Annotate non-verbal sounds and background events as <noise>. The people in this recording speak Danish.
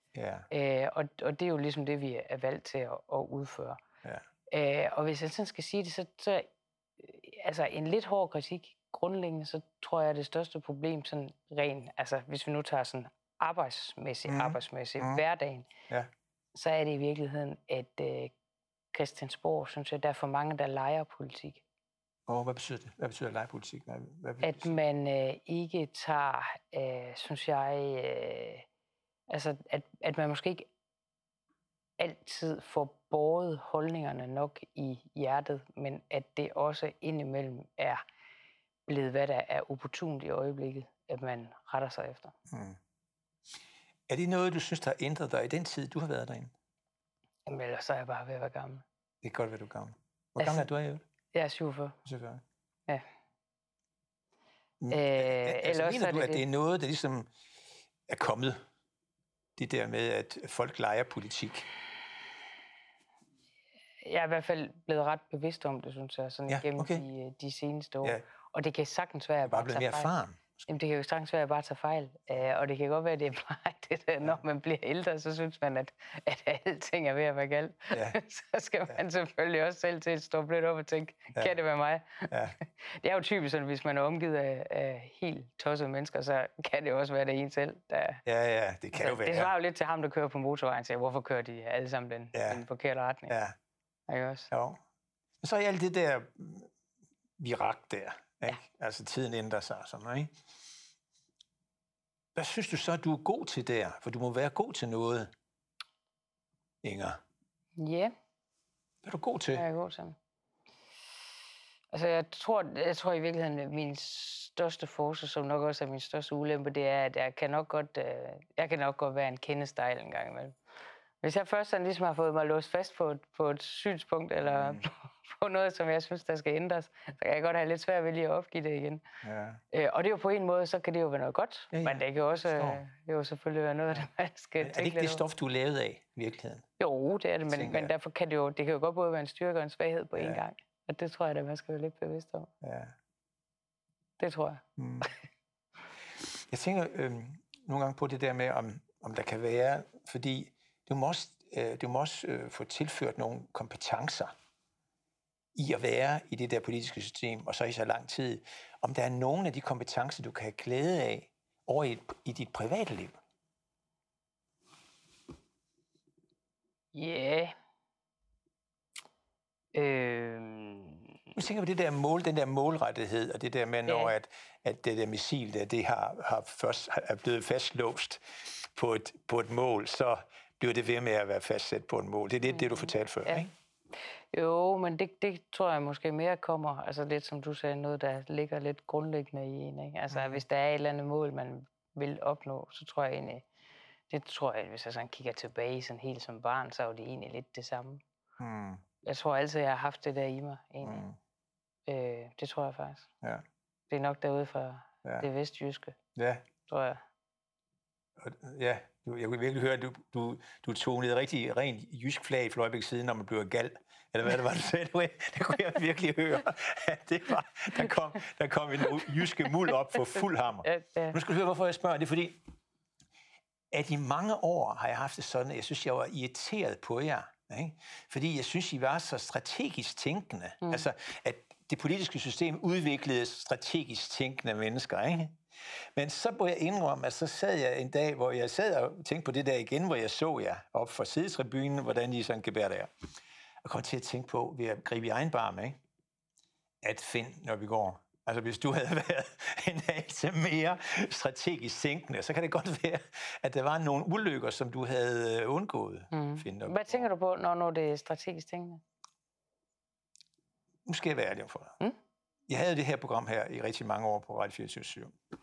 Ja, Øh, og, og det er jo ligesom det, vi er valgt til at, at udføre. ja. Øh, og hvis jeg sådan skal sige det, så, så øh, altså en lidt hård kritik grundlæggende, så tror jeg, at det største problem, sådan ren, altså hvis vi nu tager sådan arbejdsmæssigt, mm. arbejdsmæssigt, mm. hverdagen, Ja. så er det i virkeligheden, at øh, Christiansborg, synes jeg, der er for mange, der leger politik. Og hvad betyder det? Hvad betyder lejepolitik? Hvad, hvad det At man øh, ikke tager, øh, synes jeg, øh, altså at, at man måske ikke altid får båret holdningerne nok i hjertet, men at det også indimellem er blevet, hvad der er opportunt i øjeblikket, at man retter sig efter. Hmm. Er det noget, du synes, der har ændret dig i den tid, du har været derinde? Jamen ellers så er jeg bare ved at være gammel. Det kan godt være, du er gammel. Hvor gammel er Altså- du i øvrigt? Jeg er 47. Selvfølgelig. Ja. Mm, Øh, altså, mener er du, det at det er noget, der ligesom er kommet? Det der med, at folk leger politik. Jeg er i hvert fald blevet ret bevidst om det, synes jeg, sådan Ja, gennem okay. de, øh, de seneste år. Ja. Og det kan sagtens være, at jeg Bare blevet mere erfaren. Jamen, det kan jo sagtens være, at jeg bare tager fejl. Uh, og det kan godt være, at det er <laughs> bare det der, når man bliver ældre, så synes man, at, at alting er ved at være galt. Ja. <laughs> så skal man selvfølgelig også selv til at stå lidt op og tænke, Ja. kan det være mig? Ja. <laughs> Det er jo typisk sådan, hvis man er omgivet af, af helt tossede mennesker, så kan det også være det en selv, der... ja, ja, det kan jo Altså, det være. svarer jo lidt til ham, der kører på motorvejen, siger, hvorfor kører de alle sammen den, Ja. ja. den forkerte retning? Ja, Ikke også? jo. Så er alt det der mm, virak der. Ikke? Altså tiden ændrer sig og sådan noget. Ikke? Hvad synes du så, du er god til der? For du må være god til noget, Inger. Ja. Hvad er du god til? Jeg er god til. Altså, jeg tror, jeg tror i virkeligheden, at min største force, som nok også er min største ulempe, det er, at jeg kan nok godt, øh, jeg kan nok godt være en kendestejl en gang imellem. Hvis jeg først sådan ligesom har fået mig låst fast på et, på et synspunkt, eller Mm. <laughs> <laughs> på noget, som jeg synes, der skal ændres, så kan jeg godt have lidt svært ved lige at opgive det igen. Ja. Øh, og det er jo på en måde, så kan det jo være noget godt, Ja, ja, men det kan også Forstår. øh, jo selvfølgelig være noget, <laughs> der man skal Er det ikke det over. stof, du er lavet af i virkeligheden? Jo, det er det, men, tænker men derfor kan det jo, det kan jo godt både være en styrke og en svaghed på Ja. én gang. Og det tror jeg, at man skal være lidt bevidst om. Ja. Det tror jeg. Mm. Jeg tænker øhm, nogle gange på det der med, om, om der kan være, fordi du må også, øh, du må også øh, få tilført nogle kompetencer i at være i det der politiske system, og så i så lang tid. Om der er nogle af de kompetencer, du kan have glæde af over i, i dit private liv. Ja. Yeah. Øhm, Nu tænker på det der mål, den der målrettighed, og det der med, når Ja. at, at det der missil der, det har, har først er blevet fastlåst på et, på et mål, så bliver det ved med at være fastsat på et mål. Det er det, det du fortalte før, Ja. ikke? Jo, men det, det tror jeg måske mere kommer, altså lidt som du sagde, noget, der ligger lidt grundlæggende i en. Ikke? Altså, mm. hvis der er et eller andet mål, man vil opnå, så tror jeg egentlig, det tror jeg, hvis jeg sådan kigger tilbage sådan helt som barn, så er det egentlig lidt det samme. Hmm. Jeg tror altid, jeg har haft det der i mig, egentlig. Mm. Øh, det tror jeg faktisk. Ja. Det er nok derude fra Ja. det vestjyske, Ja, tror jeg. ja. Jeg kunne virkelig høre, at du, du, du tog et rigtig rent jysk flag et øjeblik siden, når man bliver gal. Eller hvad det var, du sagde. Det, kunne jeg- det kunne jeg virkelig høre. Det var, der, kom, der kom en jyske muld op for fuld hammer. Nu skal du høre, hvorfor jeg spørger. Det er fordi, at i mange år har jeg haft det sådan, at jeg synes, jeg var irriteret på jer. Ikke? Fordi jeg synes, I var så strategisk tænkende. Mm. Altså, at det politiske system udviklede strategisk tænkende mennesker. Ikke? Men så må jeg indrømme, at så sad jeg en dag, hvor jeg sad og tænkte på det der igen, hvor jeg så jer op fra sidetribunen, hvordan I sådan gebærer der. Og kom til at tænke på, ved at gribe i egen barm, ikke? at Finn, når vi går, altså hvis du havde <laughs> været en anelse mere strategisk tænkende, så kan det godt være, at der var nogle ulykker, som du havde øh, undgået, mm. Vi Hvad tænker du på, når, når det er strategisk tænkende? Nu skal jeg være ærlig for dig. Mm. Jeg havde det her program her i rigtig mange år på Radio 24